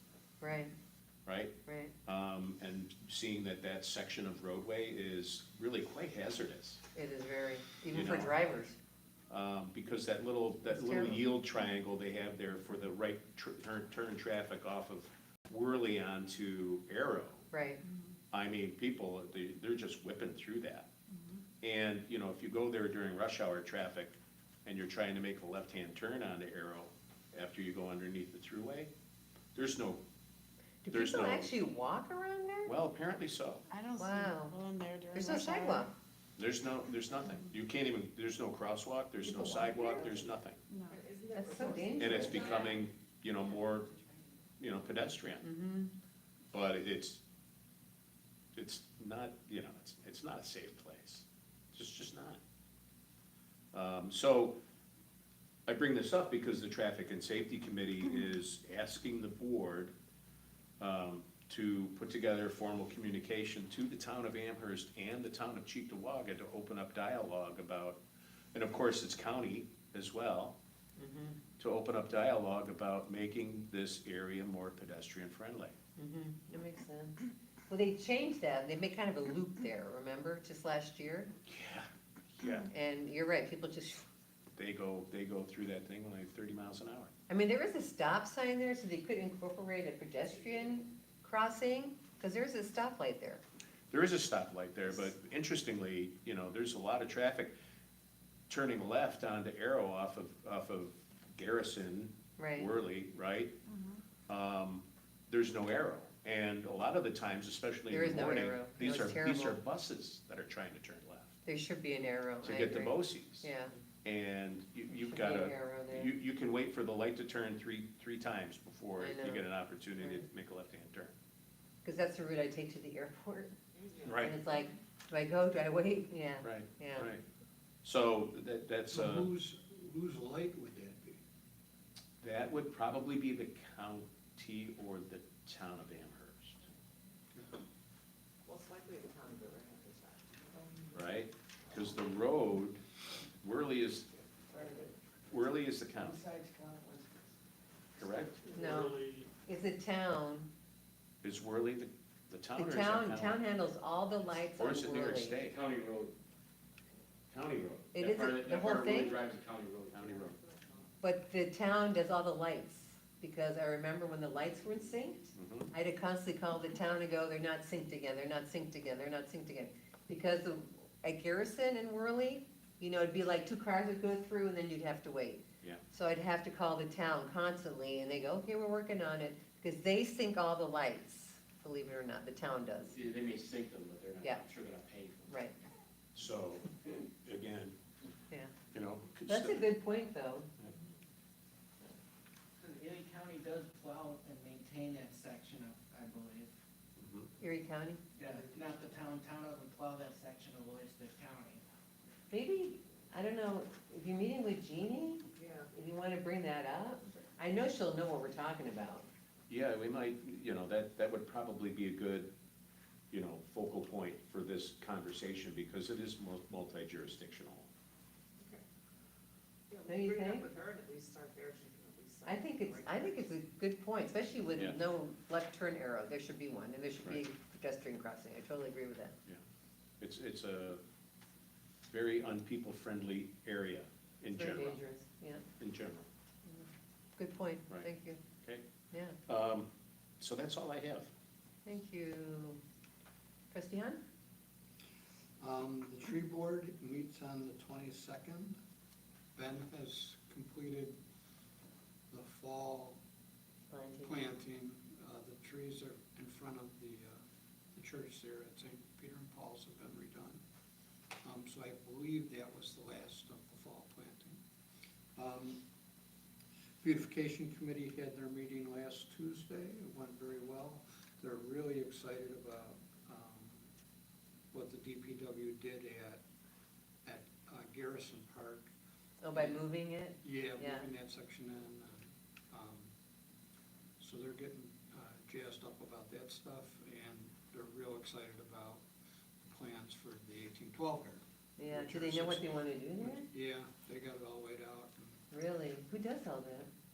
right, right? right, Um, and seeing that that section of roadway is really quite hazardous. it is very, even You for know. drivers, Um, because that little, that It's little terrible. yield triangle they have there for the right tr- turn, turn traffic off of Worley onto Arrow. right, I mean, people, they, they're just whipping through that. Mm-hmm. And, you know, if you go there during rush hour traffic and you're trying to make a left-hand turn onto Arrow after you go underneath the thruway, there's no, do There's people no- actually walk around there? well, apparently so. I don't see Wow. people in there during rush There's no hour. sidewalk, There's no, there's nothing. You can't even, there's no crosswalk, there's no sidewalk, there's nothing. No. that's so And dangerous. it's becoming, you know, more, you know, pedestrian. But it's, it's not, you know, it's, it's not a safe place. It's just- just not. Um, so I bring this up because the Traffic and Safety Committee is asking the board um, to put together a formal communication to the town of Amherst and the town of Cheektowaga to open up dialogue about, and of course, it's county as well, Mm-hmm, to open up dialogue about making this area more pedestrian friendly. Mhm, That makes sense. Well, they changed that, they made kind of a loop there, remember, just last year? Yeah, yeah, And you're right, people just, they go, they go through that thing like thirty miles an hour. I mean, there is a stop sign there, so they could incorporate a pedestrian crossing, because there's a stoplight there. There is a stoplight there, but interestingly, you know, there's a lot of traffic turning left onto Arrow off of, off of Garrison, Right. Mm-hmm. Worley, right? Um, there's no arrow, and a lot of the times, especially There in is the no morning, arrow. It these was are, these are terrible. buses that are trying to turn left There should be an arrow, to I get to agree. Bosse's. Yeah. And you, you've Should got be to, an arrow there. you, you can wait for the light to turn three, three times before I you know. get an opportunity to Right. make a left-hand turn. Because that's the route I take to the airport. Right, And it's like, do I go, do I wait? Yeah, right, yeah. right. So that, that's, So Mm-hmm. uh, whose, whose light would that be? that would probably be the county or the town of Amherst, Most likely the town of Riverhead is that. right? Because the road, Worley is, Worley is the county, Besides Conant Winston. correct? No, it's a town. Is Worley the, the town The or is that town, county? town handles all the lights on Or Worley. is it New York State? County road. County road. It That is part a- the whole of- That part really thing? drives a county road. County road. But the town does all the lights, because I remember when the lights weren't synced, Mhm. I had to constantly call the town and go, they're not synced again, they're not synced again, they're not synced again. Because of- at Garrison and Worley, you know, it'd be like two cars would go through and then you'd have to wait. Yeah. So I'd have to call the town constantly, and they go, okay, we're working on it, because they sync all the lights, believe it or not, the town does, Yeah, They may sink them, but they're not, Yeah. I'm sure they're not paying for them. right. So, again. Yeah. You know. That's a good point, though. Erie County does plow and maintain that section, I- I believe. Erie County, Yeah, not the town, town doesn't plow that section of Lloydston County. maybe, I don't know, if you're meeting with Jeannie, Yeah. if you wanna bring that up, I know she'll know what we're talking about. Yeah, we might, you know, that, that would probably be a good, you know, focal point for this conversation because it is mul- multi-jurisdictional. Yeah, Don't you we'll bring it think? up with her and at least start there, she can at least. I think it's, I think it's a good point, especially with Yeah. no left turn arrow, there should be one, and there should be pedestrian crossing, I totally agree with that. It's, it's a very unpeople-friendly area in It's very general, dangerous, yeah, in general. good point, Right. thank you. Okay. Yeah, Um, so that's all I have. thank you. Trustee Han? Um, the tree board meets on the twenty-second. Ben has completed the fall planting. Uh, the trees are in front of the, uh, the church there at St. Peter and Paul's have been redone. Um, so I believe that was the last of the fall planting. Um, Beautification Committee had their meeting last Tuesday. It went very well. They're really excited about, um, what the DPW did at, at uh, Garrison Park. Oh, by moving it, Yeah, Yeah. moving that section in, uh, um, so they're getting uh, jazzed up about that stuff, and they're real excited about the plans for the eighteen twelve yard. yeah, Which do are they know what they six- wanna do there? Yeah, they got it all laid out, and uh, Really, who does all that?